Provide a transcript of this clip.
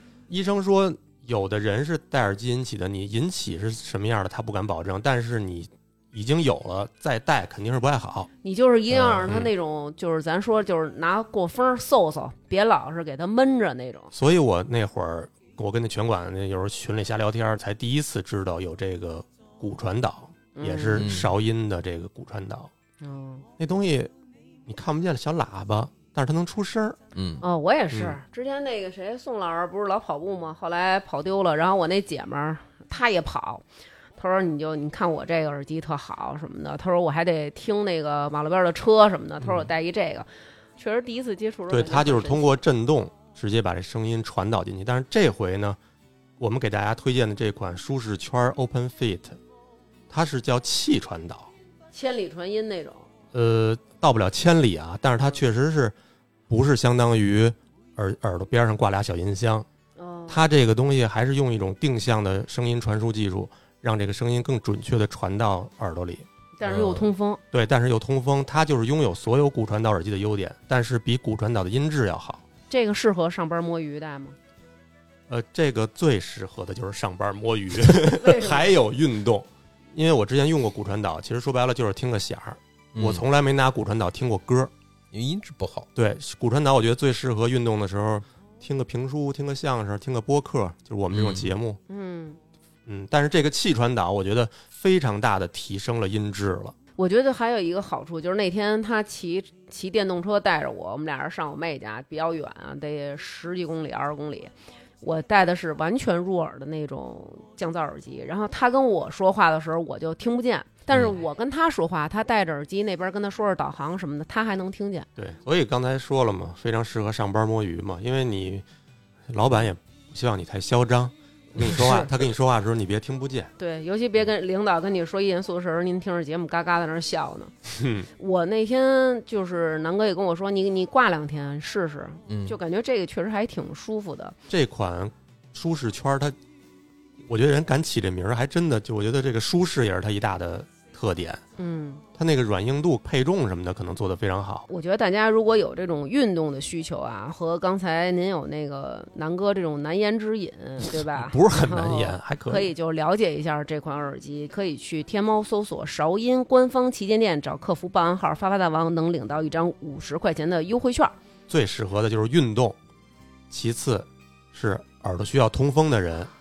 医生说，有的人是戴耳机引起的，你引起是什么样的，他不敢保证，但是你已经有了，再戴肯定是不太好。你就是一定要让他嗯那种，就是咱说就是拿过风儿搜搜，别老是给他闷着那种。所以我那会儿，我跟那拳馆那有时候群里瞎聊天儿，才第一次知道有这个骨传导，嗯也是韶音的这个骨传导。嗯那东西你看不见了，小喇叭，但是它能出声儿。嗯，哦，我也是嗯。之前那个谁，宋老师不是老跑步吗？后来跑丢了，然后我那姐们儿她也跑，她说你就你看我这个耳机特好什么的，她说我还得听那个马路边的车什么的，她说我带一这个，确实第一次接触的时候嗯对，感觉它就是很通过震动直接把这声音传导进去。但是这回呢，我们给大家推荐的这款舒适圈儿 Open Fit，它是叫气传导，千里传音那种，呃，到不了千里啊，但是它确实是不是相当于耳耳朵边上挂俩小音箱。嗯，它这个东西还是用一种定向的声音传输技术，让这个声音更准确的传到耳朵里。但是又嗯通风，对，但是又通风，它就是拥有所有骨传导耳机的优点，但是比骨传导的音质要好。这个适合上班摸鱼戴吗？呃，这个最适合的就是上班摸鱼，为什么？ 还有运动。因为我之前用过骨传导，其实说白了就是听个响儿，嗯我从来没拿骨传导听过歌儿。因为音质不好，对，骨传导我觉得最适合运动的时候，听个评书、听个相声、听个播客，就是我们这种嗯节目。嗯，嗯，但是这个气传导，我觉得非常大的提升了音质了。我觉得还有一个好处就是那天他骑骑电动车带着我，我们俩人上我妹家，比较远啊，得十几公里、二十公里。我戴的是完全入耳的那种降噪耳机，然后他跟我说话的时候我就听不见，但是嗯我跟他说话，他戴着耳机那边跟他说说导航什么的，他还能听嗯见。对，所以刚才说了嘛，非常适合上班摸鱼嘛，因为你老板也不希望你太嚣张，跟你说话，是他跟你说话的时候你别听不见。对，尤其别跟领导跟你说严肃的事儿，您听着节目嘎嘎在那儿笑呢。我那天就是南哥也跟我说，你你挂两天试试，嗯，就感觉这个确实还挺舒服的。这款舒适圈儿它，我觉得人敢起这名儿，还真的就我觉得这个舒适也是它一大的特点。嗯。它那个软硬度、配重什么的，可能做得非常好。？我觉得大家如果有这种运动的需求啊，和刚才您有那个南哥这种难言之隐，对吧不是很难然演，后还可啊可以就了解一下这款耳机，可以去天猫搜索“韶音”官方旗舰店找客服报暗号“发发大王”，能领到一张五十块钱的优惠券。最适合的就是运动，其次是耳朵需要通风的人，